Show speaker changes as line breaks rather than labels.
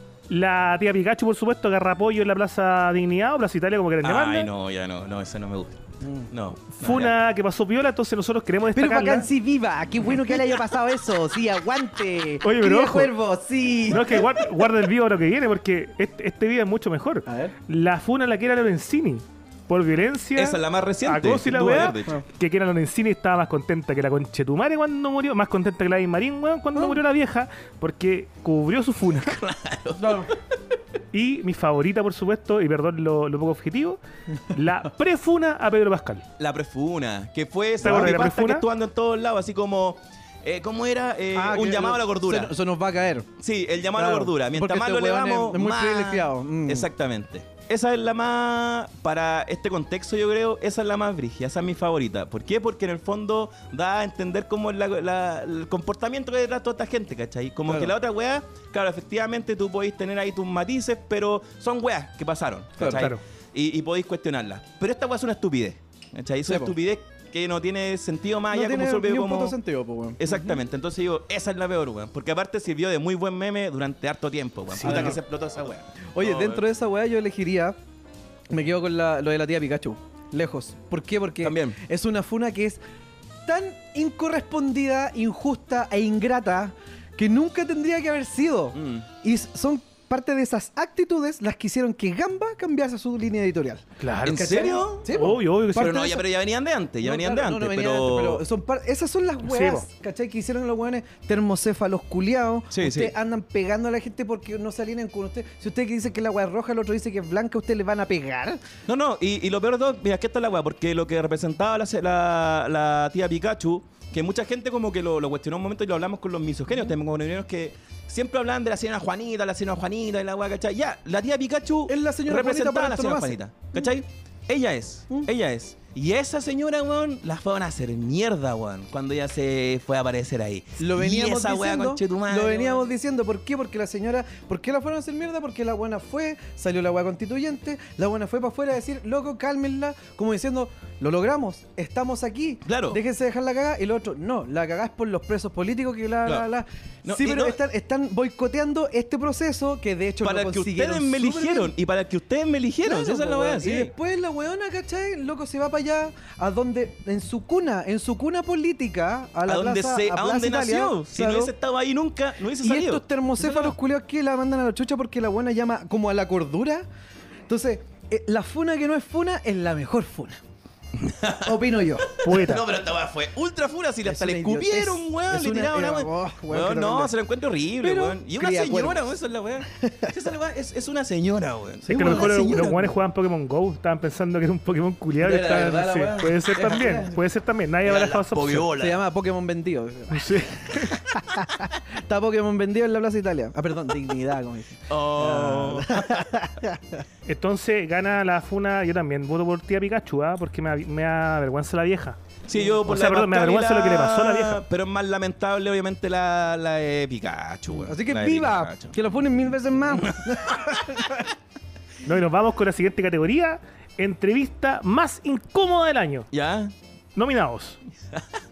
La tía Pikachu, por supuesto, agarra apoyo en la Plaza Dignidad o Plaza Italia, como quieran llamarla.
Ay, no, ya no, no, esa no me gusta. No. no,
Fue una que pasó piola, entonces nosotros queremos
Ah, Pero
destacarla.
bacán, sí, viva. Qué bueno que le haya pasado eso. Sí, aguante.
pero
Cría
ojo.
cuervo, sí.
No, es que guarda, guarda el vivo lo que viene, porque este, este video es mucho mejor.
A ver.
La funa la que era Lorenzini, por violencia.
Esa es la más reciente.
Acoso y la
sin duda,
weá,
de hecho.
que que era Lorenzini estaba más contenta que la conchetumare cuando murió, más contenta que la de Marín, weón, cuando
Ah.
murió la vieja, porque cubrió su funa.
No.
Y mi favorita, por supuesto, y perdón lo, lo poco objetivo, la prefuna a Pedro Pascal.
La prefuna, que fue
¿Te
esa
acuerdas de la
pasta que
prefuna?
estuvo andando en todos lados, así como eh, ¿Cómo era? Eh,
Ah,
un
que
llamado a la
lo-
gordura.
se- se nos va a caer.
Sí, el llamado a la
Claro,
gordura. Mientras
porque
más lo
este weón
elevamos,
es- es muy
más-
privilegiado, mm.
Exactamente. Esa es la más, para este contexto yo creo, esa es la más brígida, esa es mi favorita. ¿Por qué? Porque en el fondo da a entender cómo es la- la- el comportamiento que hay detrás de toda esta gente, ¿cachai? Como
Claro.
que la otra weá, claro, efectivamente tú podéis tener ahí tus matices, pero son weas que pasaron, ¿cachai?
Claro, claro.
Y, y podéis cuestionarlas. Pero esta wea es una estupidez, ¿cachai? Es
Sí,
una
po.
estupidez que no tiene sentido más
no
allá
tiene
Ah, como solo
ni un
como-
puto sentido, pues, weón.
Exactamente, entonces digo, esa es la peor, weón. Porque aparte sirvió de muy buen meme durante harto tiempo, weón. Puta
claro.
que se explotó esa weón.
Oye, dentro de esa weá yo elegiría. Me quedo con la- lo de la tía Pikachu. Lejos. ¿Por qué? Porque
También.
es una funa que es tan incorrespondida, injusta e ingrata que nunca tendría que haber sido.
Mm.
Y s- son parte de esas actitudes las que hicieron que Gamba cambiase su línea editorial.
Claro.
¿En serio?
Sí, po.
obvio, obvio. que sí.
Parte
Pero no,
de
ya,
esa-
pero ya venían de antes, ya
No,
venían
claro,
de
no, no
antes,
venían
pero...
de antes, pero son par- esas son las weas,
Sí,
¿cachai? Que hicieron los weones termocéfalos culiados.
Sí,
ustedes
sí.
andan pegando a la gente porque no se alinean con usted. Si usted que dice que la wea es roja, el otro dice que es blanca, ¿ustedes le van a pegar?
No, no, y, y lo peor de todo, mira, aquí está la weá, porque lo que representaba la, la- la tía Pikachu, que mucha gente como que lo, lo cuestionó un momento y lo hablamos con los misogenios, también con los misogenios que siempre hablan de la señora Juanita, la señora Juanita y la weá, ¿cachai? Ya, la tía Pikachu
Es la señora
representaba
Juanita,
a la
por
señora
antonomasia.
Juanita, ¿cachai? Ella es,
Mm.
ella es. Y esa señora, weón, la fueron a hacer mierda, weón, cuando ella se fue a aparecer ahí.
Lo
y
veníamos
esa weá,
diciendo.
conchetumadre,
lo veníamos
weón.
diciendo. ¿Por qué? Porque la señora. ¿Por qué la fueron a hacer mierda? Porque la buena fue, salió la weá constituyente, la buena fue para afuera a decir, loco, cálmenla, como diciendo, lo logramos, estamos aquí.
Claro.
Déjense dejar la cagada. Y lo otro, no, la cagada es por los presos políticos que bla,
Claro.
bla, bla.
No,
sí,
y
pero
no-
están, están boicoteando este proceso que de hecho
Para
lo
el que
consiguieron
ustedes me
súper bien.
eligieron, y para el que ustedes me eligieron,
Claro,
esa es
po,
la weá,
weón.
sí.
Y después la weona, ¿cachai? El loco se va para allá, a donde, en su cuna, en su cuna política, a la
a donde,
plaza,
se,
a
a
Plaza
donde
Italia,
nació. Si
claro.
no hubiese estado ahí nunca, no hubiese
Y
salido.
estos termocéfalos culiados que la mandan a la chucha porque la buena llama como a la cordura. Entonces, eh, la funa que no es funa es la mejor funa. Opino yo.
Poeta.
No, pero esta weá fue ultra fura, si hasta
Es una
le
idiotez.
escupieron, weón,
Es
le
una-
tiraron una
eh,
weón.
oh, weón,
Weón,
qué
no,
tremendo.
se la encuentro horrible,
Pero
weón. Y una
cría
señora,
cuervos.
weón, esa es la weá. Si esa es la weá, es, es una señora, weón.
Sí, que a lo
Una
mejor los-
señora,
los guanes jugaban Pokémon Go, estaban pensando que era un Pokémon culiado.
Era la verdad, la weá.
puede ser también, puede ser también. Nadie habrá dejado esa opción.
Se llama Pokémon vendido.
Sí.
Está Pokémon vendido en la Plaza Italia. Ah, perdón, dignidad, como dicen.
Oh.
Ah.
Entonces gana la funa, yo también voto por tía Pikachu, ¿ah? porque me, av- me avergüenza la vieja.
Sí, yo por
sea,
la de
perdón, me
Pascal y
avergüenza
la-
lo que le pasó a la vieja.
Pero es más lamentable, obviamente, la, la de Pikachu, weón.
Así que
La de
viva,
Pikachu.
que lo ponen mil veces más.
No, y nos vamos con la siguiente categoría, entrevista más incómoda del año.
¿Ya?
Nominados.